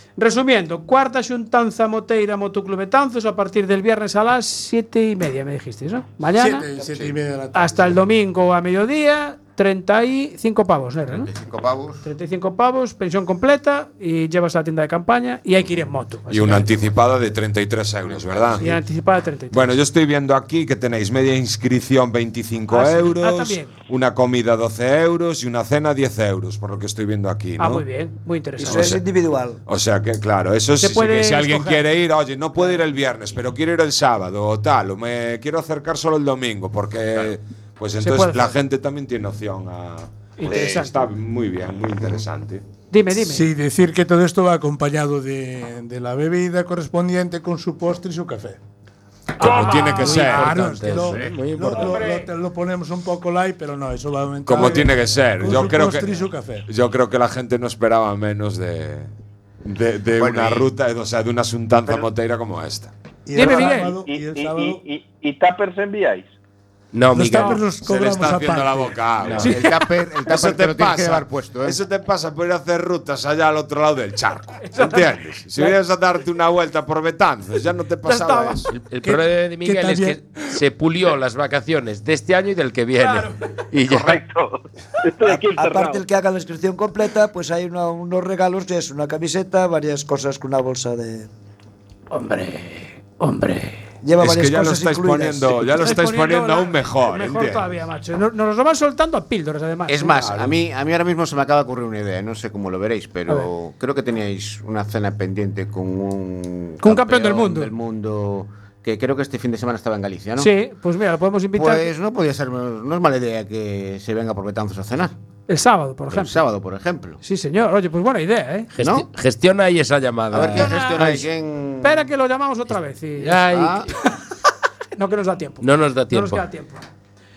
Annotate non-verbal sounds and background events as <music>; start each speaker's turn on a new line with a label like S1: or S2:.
S1: resumiendo, cuarta xuntanza moteira Motoclub Betanzos a partir del viernes a las siete y media, me dijisteis, ¿no? Mañana
S2: Siete, siete y media de la tarde.
S1: hasta el domingo a mediodía, 35 pavos, ¿no? era, no?
S3: 35 pavos.
S1: 35 pavos, pensión completa y llevas a la tienda de campaña y hay que ir en moto.
S4: Y una anticipada de 33 euros, ¿verdad?
S1: Y anticipada de 33.
S4: Bueno, yo estoy viendo aquí que tenéis media inscripción 25
S1: Ah, sí. Ah,
S4: euros, una comida 12 euros y una cena 10 euros, por lo que estoy viendo aquí, ¿no?
S1: Ah, muy bien, muy interesante.
S5: Eso es individual.
S4: O sea que, claro, eso es sí
S1: puede
S4: que si alguien
S1: escoger.
S4: quiere ir, oye, no puedo ir el viernes, pero quiero ir el sábado o tal, o me quiero acercar solo el domingo, porque pues entonces la gente también tiene opción a... Pues, está muy bien, muy interesante.
S1: Dime, dime.
S2: Sí, decir que todo esto va acompañado de, de la bebida correspondiente con su postre y su café.
S4: Como tiene que ser.
S2: Claro, es que lo,
S6: eso, ¿eh?
S2: lo- lo- lo- ponemos un poco light, pero no, eso va a aumentar.
S4: Como tiene que ser. Yo creo que
S2: y su café.
S4: yo creo que la gente no esperaba menos de de, de
S3: Bueno,
S4: una
S3: y-
S4: ruta, o sea, de una asuntanza moteira como esta.
S2: Y
S1: Dime,
S2: el
S1: Miguel.
S2: sábado-
S7: ¿Y,
S2: y el
S7: y- y- y- y tuppers enviáis?
S6: No,
S2: los
S6: Miguel.
S2: los
S4: Se le está haciendo la boca.
S3: El tupper, el tupper
S4: Eso
S3: te,
S4: te
S3: lo tienes que
S4: pasa.
S3: llevar puesto, ¿eh?
S4: Eso te pasa por ir a hacer rutas allá al otro lado del charco. ¿Entiendes? Si vienes a darte una vuelta por Betanzos, ya no te pasaba eso.
S6: El, el
S2: ¿Qué-
S6: problema de Miguel es que se pulió las vacaciones de este año y del que viene.
S1: Claro. <laughs>
S6: Y ya.
S7: Correcto. Estoy aquí encerrado.
S5: Aparte el que haga la inscripción completa, pues hay una- unos regalos que es una camiseta, varias cosas con una bolsa de.
S1: Hombre, hombre.
S5: Lleva
S4: Es
S5: varias
S4: que ya lo estáis
S5: incluidas.
S4: poniendo, ya lo estáis poniendo
S1: la-
S4: aún mejor.
S1: Mejor
S4: ¿entiendes?
S1: todavía, macho. Nos, nos lo van soltando a píldoras, además.
S3: Es más, a mí, a mí ahora mismo se me acaba de ocurrir una idea, no sé cómo lo veréis, pero creo que teníais una cena pendiente con un,
S1: Con un campeón del mundo.
S3: del mundo que creo que este fin de semana estaba en Galicia, ¿no?
S1: Sí, pues mira, lo podemos invitar
S3: Pues no podía ser, no es mala idea que se venga por Betanzos a cenar.
S1: El sábado, por
S3: El
S1: ejemplo.
S3: sábado, por ejemplo.
S1: Sí, señor. Oye, pues buena idea, ¿eh?
S6: Gesti-
S3: ¿No?
S6: Gestiona ahí esa llamada.
S3: A ver quién
S1: Ah,
S3: gestiona ahí, quién.
S1: Espera que lo llamamos otra vez. y-
S6: Ay,
S3: Ah, <laughs>
S1: No que nos da tiempo.
S6: No nos da
S1: No
S6: tiempo.
S1: nos queda tiempo.